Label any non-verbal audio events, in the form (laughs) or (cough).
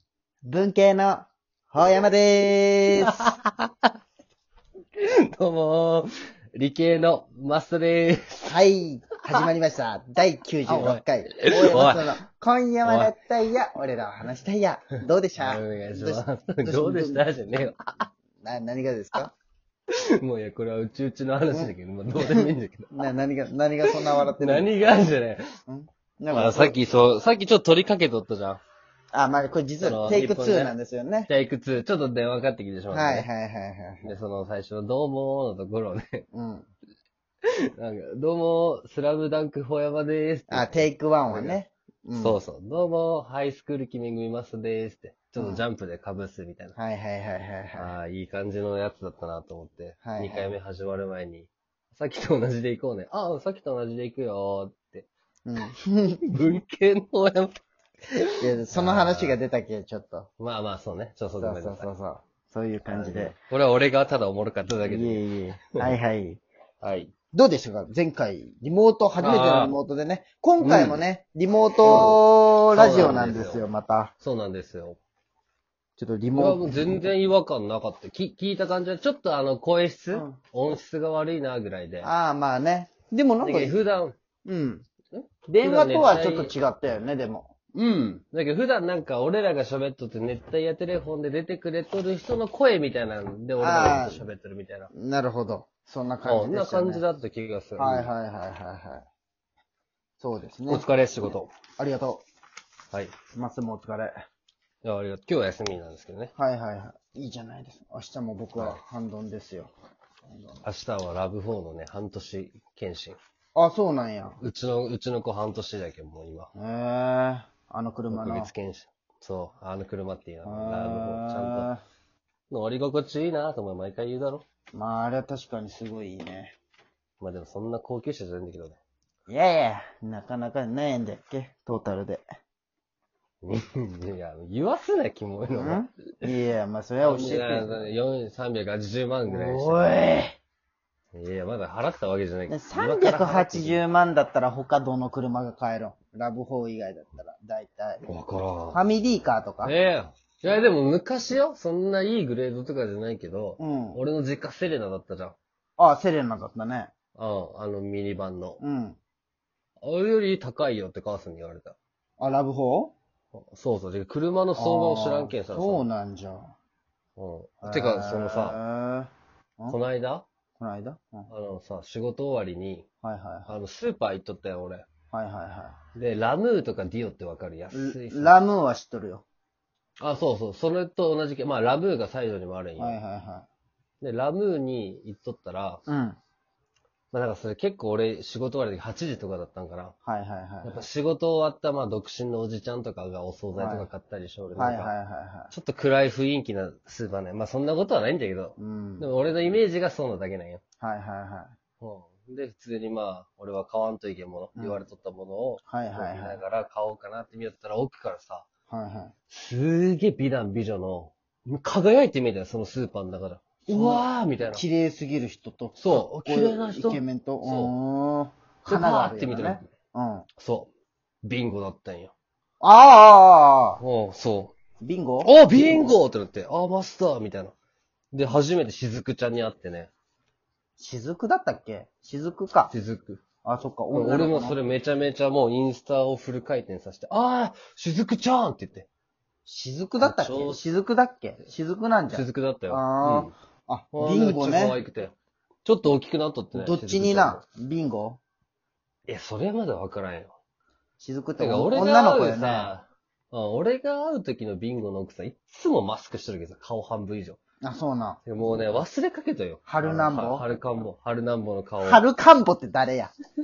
文系のほやまでーす (laughs) どうもー、理系のマストでーす。はい、始まりま (laughs) した。第96回、い大山さんの今夜は熱帯夜、俺らは話したいや、どうでしたお願いしどうましす。どうでしたじゃねえよ。な何がですか (laughs) もういや、これはうちうちの話だけ (laughs) ど、まあどうでもいいんだけど。な何が、何がそんな笑ってる何があるじゃねなえ。んかあさっ。きそう、さっきちょっと取りかけとったじゃん。あ、まあ、これ実そはのテイク日本ね2なんですよね。じゃあいくつ、ちょっと電話かかってきてしまはっいた、はいはいね。はい。で、その最初のどうもーのところをね、うん。なんか、どうもー、スラムダンクほやまでーすって。あ、テイク1はね。んそうそう。どうもー、ハイスクール決め組マストでーすって。ちょっとジャンプで被すみたいな。はいはいはいはいはい。ああ、いい感じのやつだったなと思って、はいはい2回目始まる前に、さっきと同じで行こうね。ああ、さっきと同じで行くよーって。うん。文系の親も。いやその話が出たけ、ちょっと。まあまあ、そうね。ちょっそとうごそうめんなさいそ。うそう。そういう感じで。これは俺がただおもろかっただけいで。えいえ。はいはい。はい。どうでしたか前回、リモート、初めてのあーリモートでね。今回もね、リモートラジオなんですそうよ、また。そうなんですよ。ちょっとリこれはモもうート。全然違和感なかった。き聞いた感じは、ちょっとあの、声質、うん音質が悪いなぐらいで。だああ、まあね。でもなんかけ、ど普段、うん。電話とはちょっとう。違ったよね、でも。うん。だけど普段なんか俺らが喋っとって熱帯夜テレフォンで出てくれとる人の声みたいなんで俺らがずっと喋ってるみたいな。なるほど。そんな感そじんでなした、ね。感じだった気がする。はいはいはいはいはい。そうですおね。疲れ仕事。ありがと。はい。いうますもお疲れ。や、ありがとう。今日は休みなんですけどね。はいはいはい。いいじゃないですか。明日も僕は半ドンですよ。明日はラブ4のね、半年検診。あ、そうなんや。うちの、うちの子半年だけど、もう今。へえー、あの車特の。別検診。そう、あの車っていうあのはラブ4。ちゃんーと。乗り心地いいなと思い毎回言うだろ。まあ、あれは確かにすごいいいね。まあでもそんな高級車じゃないんだけどね。 (laughs) いやいや、なかなかないんだっけトータルで。いや、言わすな、キモいのも。んいや、まあ、それは教えていやよ。 4 380万ぐらいしおいて。いや、まだ払ったわけじゃない。 !380 万だったら他どの車が買えろラブ4以外だったら、だいたい。フわからァミリーカーとかん。。ええいや、でも昔よ、そんないいグレードとかじゃないけど、うん。俺の実家セレナだったじゃん。あ、セレナだったね。うん、あのミニバンの。うん。あれより高いよって母さんに言われた。あ、ラブ 4? そうそう。で車の相場を知らんけんさ。あーそうなんじゃん。う。ん。てか、そのさ、さ。この間、この間、うん、はいあのさ、仕事終わりに、はいはあの、スーパー行っとったよ、俺。い。はいはいで、ラムーとかディオってわかる安はいい。さ。ラムーは知っとるよ。あ、そうそう。それと同じけ、まあ、ラムーがサイドにもあるんよ。はいはいはで、ラムーに行っとったら、い。うん。はいまあ、なんかそれ結構俺、仕事終わりで8時とかだったんかな。はいやっはぱ仕事終わった、まあ、独身のおじちゃんとかがお惣菜とか買ったりして、俺い。なはんいはいかはいはちょっと暗い雰囲気なスーパーね。まあ、そんなことはないんだけどい。、うん。ではいも俺のイメージがそうなだけなんよ。はいはうん、で、普通にまあ、俺は買わんといけんもの、うん言われとったものを、はい見はいはいながら買おうかなって見よったら、奥からさ、い。はいはい。すーげえ美男美女の、輝いて見えたよ、そのスーパーの中で。うわーみたいな。綺麗すぎる人と。そう、かっ綺こいい麗な人。イケメンと。そううーん。で花があパーるってよ見たらね。、うん。そう、ビンゴだったんよ。ああうん、そう。ビンゴあ、ビンゴってなって、あ、マスターみたいな。で、初めてしずくちゃんに会ってね。雫だったっけ雫か。しずく。あ、そっか。女俺の子ものそ。れめちゃめちゃもうインスタをフル回転させて、あー、しずくちゃんって言って。雫だったっけちょう雫だっけ雫なんじゃしん。ずくだったよ。あーうんあ、あービンゴめっちゃ可ね。愛くて。ちょっと大きくなっとってね。どっちにな、ビンゴ雫ちゃんも。え、それまでわからんよ。雫っててか、俺女がの子会ようね。さ、うん俺が会う時のビンゴの奥さん、いつもマスクしとるけどさ、顔半分以上。あ、そうなん。てかもうね、忘れかけたよ。春なんぼあのは春かんぼ。春なんぼの顔。春カンボって誰や